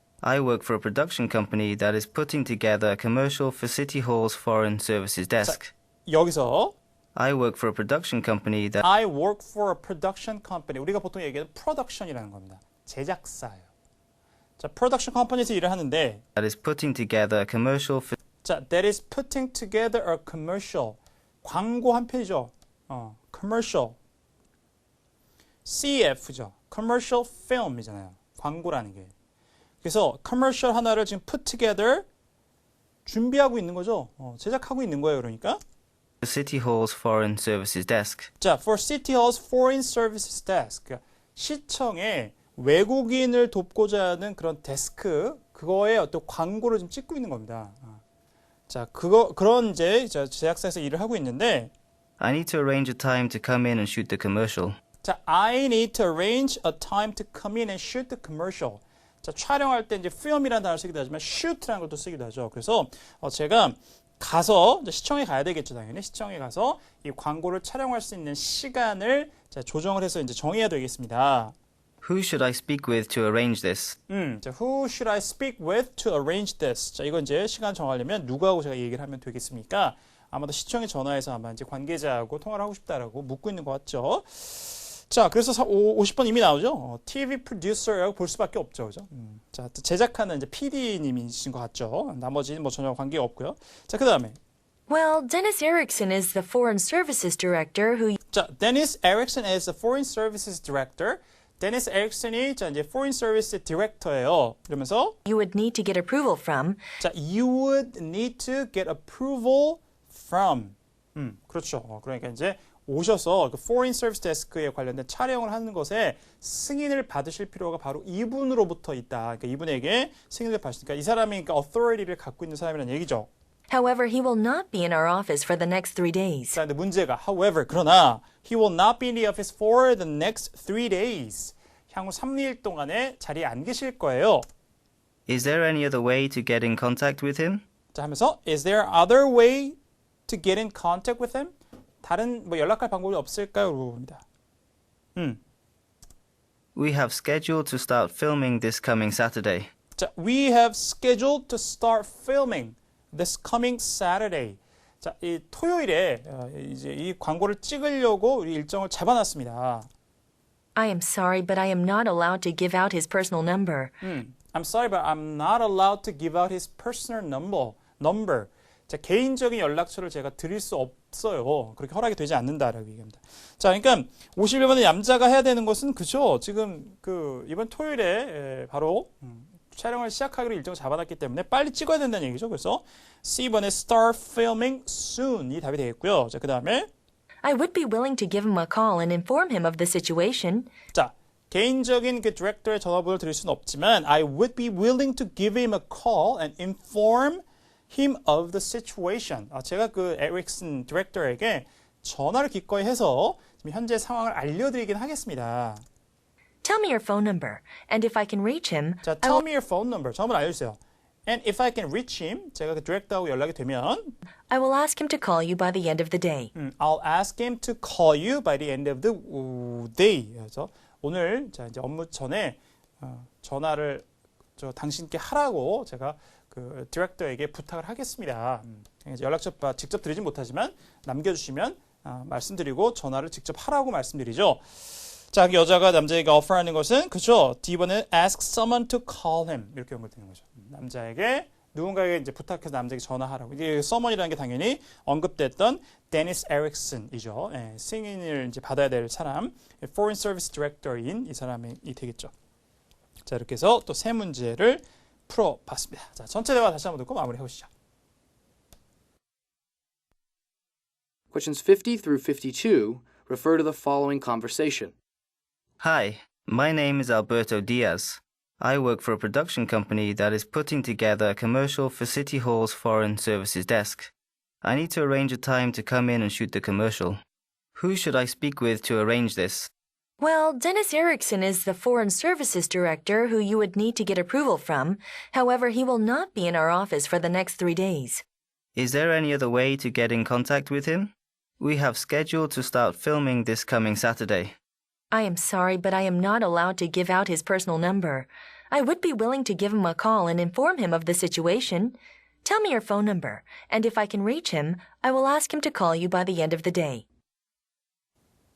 I work for a production company that is putting together a commercial for City Hall's Foreign Services desk. 자, 여기서 I work for a production company that I work for a production company. 우리가 보통 얘기하는 production이라는 겁니다. 제작사예요. 자, production company에서 일을 하는데 that is putting together a commercial for 자, that is putting together a commercial. 광고 한 편이죠. 어, commercial. CF죠. commercial film이잖아요. 광고라는 게. 그래서 commercial 하나를 지금 put together 준비하고 있는 거죠. 어, 제작하고 있는 거예요. 그러니까. City Hall's Foreign Services Desk. 자, for City Hall's Foreign Services Desk. 그러니까 시청에 외국인을 돕고자 하는 그런 데스크 그거에 어떤 광고를 좀 찍고 있는 겁니다. 어. 자, 그거 그런 이제 저 제작사에서 일을 하고 있는데 I need to arrange a time to come in and shoot the commercial. 자, I need to arrange a time to come in and shoot the commercial. 자, 촬영할 때 이제 film이라는 단어를 쓰기도 하지만 shoot라는 것도 쓰기도 하죠. 그래서 어, 제가 가서 시청에 가야 되겠죠, 당연히. 시청에 가서 이 광고를 촬영할 수 있는 시간을 자, 조정을 해서 이제 정해야 되겠습니다. Who should I speak with to arrange this? 음, 자, who should I speak with to arrange this? 자, 이건 이제 시간 정하려면 누구하고 제가 얘기를 하면 되겠습니까? 아마도 시청에 전화해서 아마 이제 관계자하고 통화를 하고 싶다라고 묻고 있는 것 같죠. 자, 그래서 사- 오- 50번 이미 나오죠. 어, TV producer라고 볼 수밖에 없죠, 그죠? 음, 자, 제작하는 이제 PD님이신 것 같죠. 나머지는 뭐 전혀 관계가 없고요. 자, 그 다음에 Well, Dennis Erickson is the Foreign Services Director who 자, Dennis Erickson is the Foreign Services Director. 데니스 에릭슨이 자 이제 Foreign Service Director예요. 이러면서 You would need to get approval from. 자, you would need to get approval from. 음, 그렇죠. 어, 그러니까 이제 오셔서 그 Foreign Service Desk에 관련된 촬영을 하는 것에 승인을 받으실 필요가 바로 이분으로부터 있다. 그러니까 이분에게 승인을 받으시니까 이 사람이 그러니까 authority를 갖고 있는 사람이라는 얘기죠. However, he will not be in our office for the next three days. 자, 근데 문제가 however 그러나 he will not be in the office for the next three days. 향후 3, 2일 동안에 자리에 안 계실 거예요. Is there any other way to get in contact with him? 자 하면서 is there other way to get in contact with him? 다른 뭐 연락할 방법이 없을까요? 물어봅니다. 음. Hmm. We have scheduled to start filming this coming Saturday. 자, we have scheduled to start filming this coming Saturday. 자, 이 토요일에 이제 이 광고를 찍으려고 우리 일정을 잡아놨습니다. I am sorry, but I am not allowed to give out his personal number. 음, I'm sorry, but I'm not allowed to give out his personal number. number. 자, 개인적인 연락처를 제가 드릴 수 없어요. 그렇게 허락이 되지 않는다라고 얘기합니다. 자, 그러니까 51번의 남자가 해야 되는 것은 그죠. 지금 그 이번 토요일에 에, 바로 음, 촬영을 시작하기로 일정 잡아놨기 때문에 빨리 찍어야 된다는 얘기죠. 그래서 C번의 start filming soon이 답이 되겠고요. 자, 그 다음에 I would be willing to give him a call and inform him of the situation. 자, 개인적인 그 디렉터의 전화번호를 드릴 수는 없지만 I would be willing to give him a call and inform him of the situation. 아, 제가 그 에릭슨 디렉터에게 전화를 기꺼이 해서 지금 현재 상황을 알려드리긴 하겠습니다. Tell me your phone number, and if I can reach him, 자, tell me your phone number. 전화번호 알려주세요. And if I can reach him, 제가 그 디렉터하고 연락이 되면 I will ask him to call you by the end of the day. 음, I'll ask him to call you by the end of the uh, day. 그래서 오늘 자 이제 업무 전에 어, 전화를 저 당신께 하라고 제가 그 디렉터에게 부탁을 하겠습니다. 음, 연락처 바- 직접 드리진 못하지만 남겨주시면 아, 말씀드리고 전화를 직접 하라고 말씀드리죠. 자, 그 여자가 남자에게 offer하는 것은 그죠? D번은 ask someone to call him 이렇게 연결되는 거죠. 음, 남자에게 누군가에게 이제 부탁해서 남자에게 전화하라고. 이게 someone이라는 게 당연히 언급됐던 데니스 에릭슨이죠. 예, 승인을 이제 받아야 될 사람, Foreign Service Director인 이 사람이 되겠죠. 자, 이렇게 해서 또 세 문제를 풀어봤습니다. 자, 전체 대화 다시 한번 듣고 마무리해 보시죠. Questions 50 through 52 refer to the following conversation. Hi, my name is Alberto Diaz. I work for a production company that is putting together a commercial for City Hall's Foreign Services desk. I need to arrange a time to come in and shoot the commercial. Who should I speak with to arrange this? Well, Dennis Erickson is the Foreign Services Director who you would need to get approval from. However, he will not be in our office for the next three days. Is there any other way to get in contact with him? We have scheduled to start filming this coming Saturday. I am sorry, but I am not allowed to give out his personal number. I would be willing to give him a call and inform him of the situation. Tell me your phone number, and if I can reach him, I will ask him to call you by the end of the day.